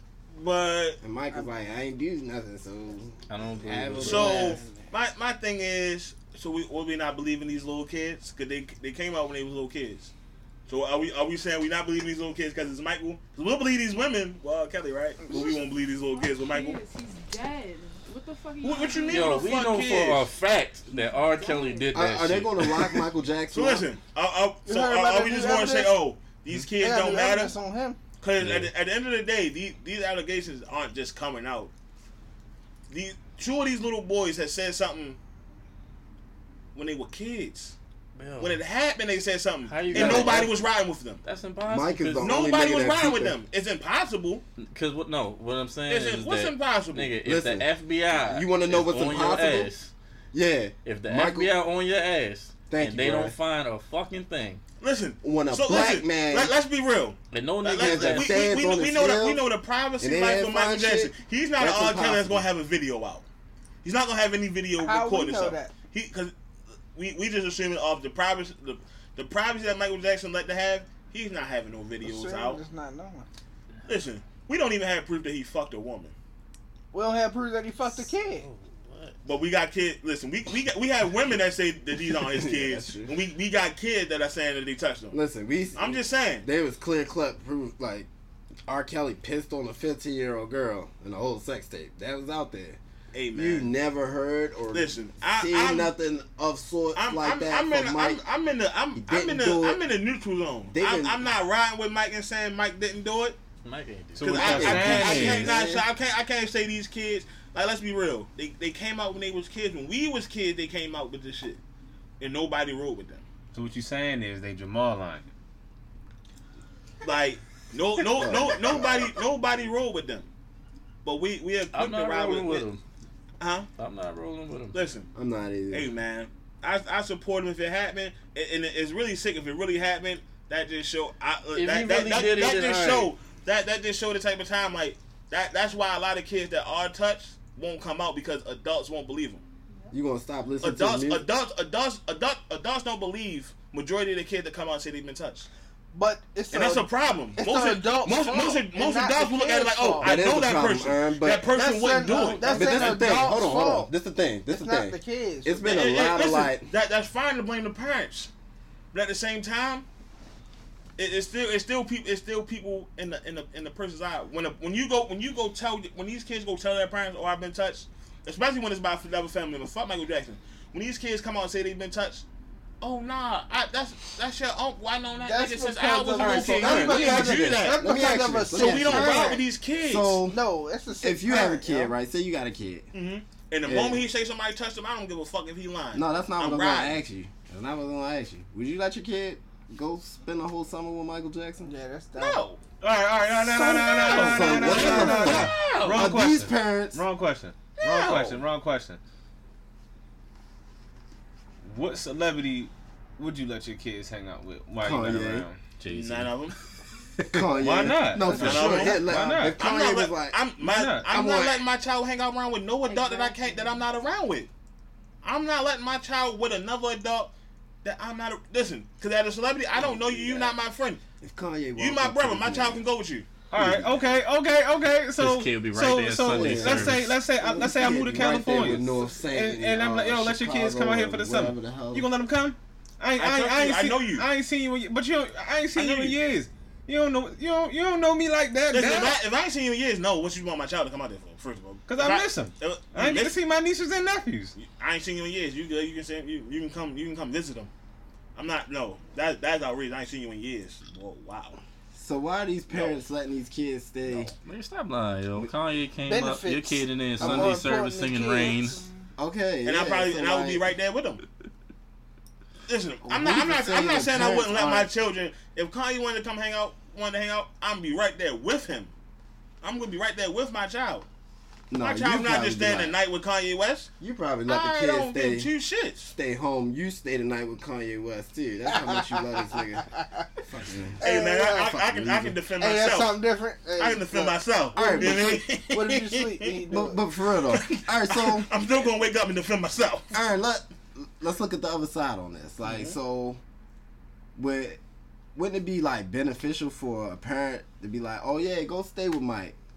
But And Mike was like, I ain't do nothing, so I don't believe have a it. So- blast. my my thing is, so we will we not believing these little kids? Cause they they came out when they was little kids. So are we are we saying we not believing these little kids because it's Michael? Cause we'll believe these women, well Kelly, right? But we won't believe these little kids with Michael. He is, he's dead. What the fuck? Are you What, what you mean? Yo, little we fuck know kids? for a fact that R. Kelly did Are, that. are they shit. going to lock Michael Jackson? So up? listen, are, are, You so heard are, about are the we new just going to say, evidence? oh, these kids Yeah, don't dude, matter? that's on him. Because Yeah. at, the, at the end of the day, these, these allegations aren't just coming out. These two of these little boys had said something when they were kids. Yo, When it happened, they said something, How you got and nobody it? was riding with them. that's impossible. Mike is the only Nobody nigga was that riding keep with it. them. It's impossible. Because what? No, what I'm saying It's, is what's that, impossible? nigga, Listen, if the FBI, you wanna know is what's on your impossible? ass, Yeah. if the Michael- FBI on your ass, Thank and you, they Brian. don't find a fucking thing, Listen, When a black listen, man- Let, us be real. and no Let, nigga let, has a we, stance we, on we, we his know the, heel, we know the privacy and they life ain't of Michael find Jackson. shit, He's not an that's R. Kelly that's impossible. gonna have a video out. He's not gonna have any video How we recording know stuff. that? He because we, we just assuming off the privacy the, the privacy that Michael Jackson let to have. He's not having no videos Sure, out. just not knowing. Listen, we don't even have proof that he fucked a woman. We'll have proof that he fucked a kid. But we got kids. Listen, we we got, we had women that say that these aren't his Yeah, kids, that's true. and we, we got kids that are saying that they touched them. Listen, we. I'm just saying. They was clear cut proof like R. Kelly pissed on a 15 year old girl in a whole sex tape that was out there. Hey You man, never heard or listen. I, seen I'm, nothing of sort I'm, like I'm, that I'm, from in, Mike. I'm, I'm in the I'm, He I'm in didn't do the it. I'm in the neutral zone. They I'm, didn't- I'm not riding with Mike and saying Mike didn't do it. Mike ain't do So it. Cause what I, I, y'all can't, I, saying can't, is- not, say- I can't I can't say these kids like let's be real. They they came out when they was kids. When we was kids, they came out with this shit, and nobody rode with them. So what you saying is they Jamal line. Like no no no nobody nobody rode with them. But we we are quick I'm to not ride with, rolling with with him. huh? I'm not rolling with him. Listen, I'm not either. hey man, I I support him if it happened, and, and it's really sick if it really happened. That just show I uh, If that, he that, really that, did it, that then just alright. show that that just show the type of time like that. That's why a lot of kids that are touched won't come out because adults won't believe them. You gonna stop listening Adults, to the music? adults, adults, adult, adults don't believe majority of the kids that come out and say they've been touched, But it's and a- that's a problem. it's most the adult's adults, most fault most, and most not adults the will look at it kid's like, oh, fault. I That is know the that problem, person. Ern, but that person that's wouldn't an- do uh, it. that's but this an is the thing. adult's Hold on, hold on. fault. This is the thing. This is it's the not thing. the kids. It's been Yeah, a yeah, lot of listen, like. that. That's fine to blame the parents, but at the same time, it, it's still it's still people it's still people in the in the in the person's eye. When a, when you go when you go tell when these kids go tell their parents, "Oh, I've been touched," especially when it's by another family member. Fuck Michael Jackson. When these kids come out and say they've been touched, oh nah, I, that's that's your uncle. I know that That's nigga since I because was of- little. Alright, so So how that's you gonna because of- do that? that's Let me because ask of you a this. Let me So ask we you don't this. Alright. ride with these kids. So No, it's a sick if you have a parent, yo. kid, right? Say you got a kid. and the Yeah. moment he say somebody touched him, I don't give a fuck if he lying. No, that's not I'm what I'm riding. gonna ask you. That's not what I'm gonna ask you. Would you let your kid go spend a whole summer with Michael Jackson? Yeah, that's that. No. All right, all right, no, no, no, So no, no, no, what no, no, no, the no, no. fuck Wrong are question. these parents? Wrong question. Wrong question. Wrong question. What celebrity would you let your kids hang out with while you're not Kanye. around? Jay-Z. None of them. Kanye. Why not? No, Why for not? sure. Why Yeah, like, not? If I'm Kanye not, was let, like, I'm, my, Why not? I'm I'm not like- letting my child hang out around with no adult that I can't that I'm not around with. I'm not letting my child with another adult that I'm not. A, listen, because as a celebrity, I don't know you. You're not my friend. if Kanye, You walked my up to brother. this My man- child can go with you. All right, okay, okay, okay. So, This kid will be right so, there so Sunday let's service. say, let's say, I, let's say I move to Right there with California, North Saint and, and I'm like, uh, yo, let your kids come Chicago out here for or the whatever summer. the hell. You gonna let them come? I ain't, I I, ain't, trust I, ain't you. I seen- know you. I ain't seen you, in- but you, don't- I ain't I seen you know in you. years. You don't know, you don't, you don't know me like that. Listen, Dad. if, I, if I ain't seen you in years, no. What you want my child to come out there for? First of all, 'Cause I If miss him. if- I you ain't get to miss- see my nieces and nephews. I ain't seen you in years. You good? You can say you, you can come. You can come visit them. I'm not. No, that that's outrageous. I ain't seen you in years. Whoa, wow. So why are these parents letting these kids stay? Man, stop lying, yo. Kanye came Benefits up, your kid in are there, more Sunday important service than singing kids. rain. Okay. and yeah, I probably so and I would be like- right there with them. Listen, What I'm not if I'm you not say I'm your not saying I wouldn't let my parents children. If Kanye wanted to come hang out, wanted to hang out, I'm be right there with him. I'm gonna be right there with my child. No, my you child not probably just be staying like- the night with Kanye West. You probably let I the don't kids give two stay shits. stay home. You stay the night with Kanye West too. That's how much you love this nigga. Fucking. Hey man, yeah, I, I, I fucking can I reason. can defend Hey, that's myself. something different. Hey, I can defend look, myself. All right, You know but- what I mean? What did you sleep? when you do But it? but for real though. All right, so I'm still gonna wake up and defend myself. all right, let let's look at the other side on this. Like Mm-hmm. so, would wouldn't it be like beneficial for a parent to be like, oh yeah, go stay with Mike.